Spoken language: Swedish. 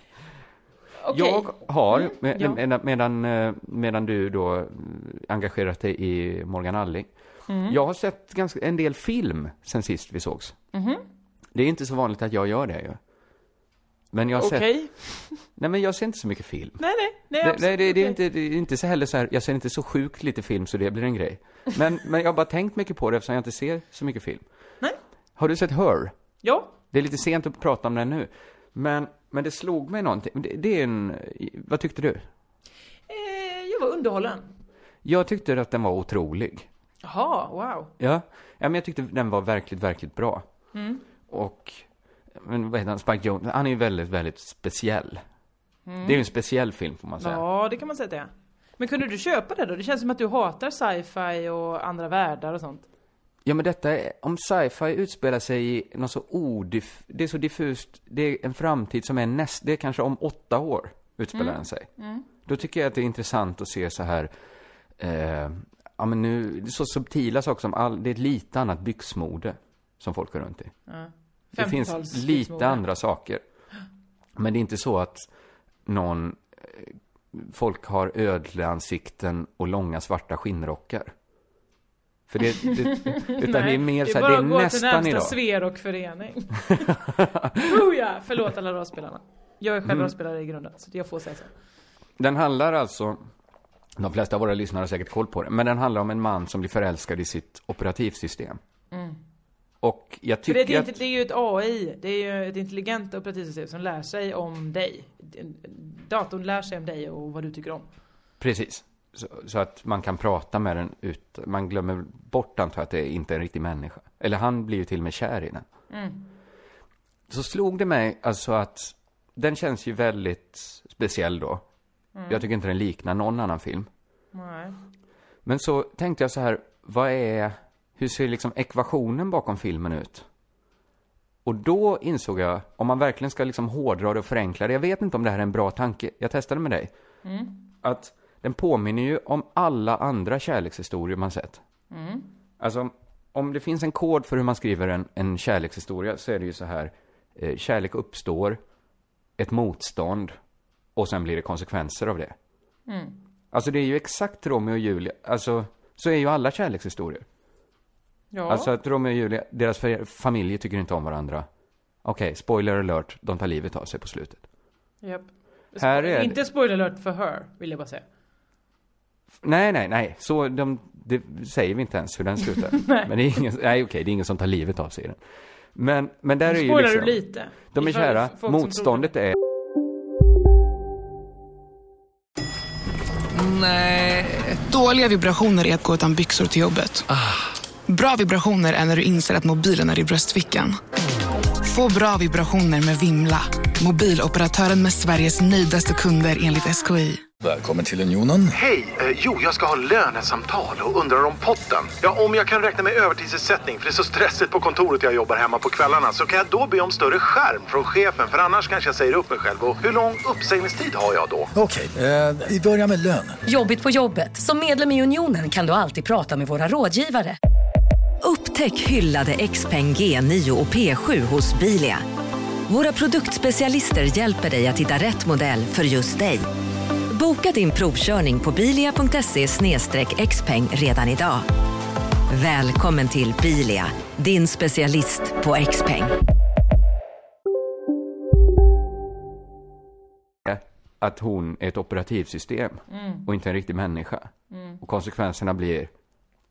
Okej. Jag har, Mm, med, ja. medan, medan, eh, medan du då engagerat dig i Morgan Alling. Mm. Jag har sett ganska, en del film sen sist vi sågs. Mhm. Det är inte så vanligt att jag gör det ju. Men jag har Okej. sett, nej men jag ser inte så mycket film. Nej nej, nej, Det, absolut, nej, det, det, är okej. inte, det är inte så heller så här, jag ser inte så sjukt lite film så det blir en grej. Men, men jag har bara tänkt mycket på det eftersom jag inte ser så mycket film. Nej. Har du sett Her? Ja. Det är lite sent att prata om den nu. Men, men det slog mig någonting. Det, det är en, vad tyckte du? Eh, jag var underhållen. Jag tyckte att den var otrolig. Jaha, wow. Ja, ja men jag tyckte den var verkligt, verkligt bra. Mm. Och, men vad heter han, Spike Jones, han är ju väldigt, väldigt speciell. Det är ju en speciell film får man säga. Mm. Ja, det kan man säga att det är. Men kunde du köpa det då? Det känns som att du hatar sci-fi och andra världar och sånt. Ja men detta är, om sci-fi utspelar sig i något så odiff, det är så diffust, det är en framtid som är näst, det är kanske om åtta år utspelar Mm. den sig. Mm. Då tycker jag att det är intressant att se så här, eh, ja men nu, det är så subtila saker som all, det är ett lite annat byxmode som folk går runt i. Ja. Det finns 50-tals lite andra saker. Men det är inte så att någon, eh, folk har ödleansikten och långa svarta skinnrockar. För det, det utan det är mer så här, det är bara att gå till nästan närmsta idag. Sverok-förening. oh ja, förlåt alla rollspelarna. Jag är själv Mm. rollspelare i grunden, så jag får säga så. Den handlar alltså, de flesta av våra lyssnare har säkert koll på det, men den handlar om en man som blir förälskad i sitt operativsystem. Mm. Och jag För det är, tycker att... det är ju ett AI, det är ju ett intelligent operativsystem som lär sig om dig. Datorn lär sig om dig och vad du tycker om. Precis. Så, så att man kan prata med den ut, man glömmer bort antar jag att det inte är en riktig människa. Eller han blir ju till och med kär i den. Mm. Så slog det mig alltså att den känns ju väldigt speciell då. Mm. Jag tycker inte den liknar någon annan film. Nej. Men så tänkte jag så här, vad är, hur ser liksom ekvationen bakom filmen ut? Och då insåg jag, om man verkligen ska liksom hårdra det och förenkla det, jag vet inte om det här är en bra tanke, jag testade med dig, Mm. att den påminner ju om alla andra kärlekshistorier man sett. Mm. Alltså, om det finns en kod för hur man skriver en, en kärlekshistoria så är det ju så här. Eh, kärlek uppstår, ett motstånd och sen blir det konsekvenser av det. Alltså det är ju exakt Romeo och Julia, alltså så är ju alla kärlekshistorier. Ja. Alltså att Romeo och Julia, deras fa- familjer tycker inte om varandra. Okej, spoiler alert, de tar livet av sig på slutet. Japp. Här är Inte spoiler alert för her, vill jag bara säga. Nej, nej, nej, så de, det säger vi inte ens hur den slutar. Men det är ingen, nej okej, det är ingen som tar livet av sig i den. Men, men där är ju liksom, du lite? de är kära, motståndet är Nej. Dåliga vibrationer är att gå utan byxor till jobbet. Bra vibrationer är när du inser att mobilen är i bröstfickan. Få bra vibrationer med Vimla. Mobiloperatören med Sveriges nöjdaste kunder enligt SKI. Välkommen till Unionen. Hej! Eh, jo, jag ska ha lönesamtal och undrar om potten. Ja, om jag kan räkna med övertidsersättning för det är så stressigt på kontoret jag jobbar hemma på kvällarna så kan jag då be om större skärm från chefen för annars kanske jag säger upp mig själv. Och hur lång uppsägningstid har jag då? Okej, eh, vi börjar med lön. Jobbigt på jobbet. Som medlem i Unionen kan du alltid prata med våra rådgivare. Upptäck hyllade XPeng G9 och P7 hos Bilia. Våra produktspecialister hjälper dig att hitta rätt modell för just dig. Boka din provkörning på bilia.se xpeng redan idag. Välkommen till Bilia, din specialist på XPeng. att hon är ett operativsystem Mm. och inte en riktig människa. Mm. Och konsekvenserna blir,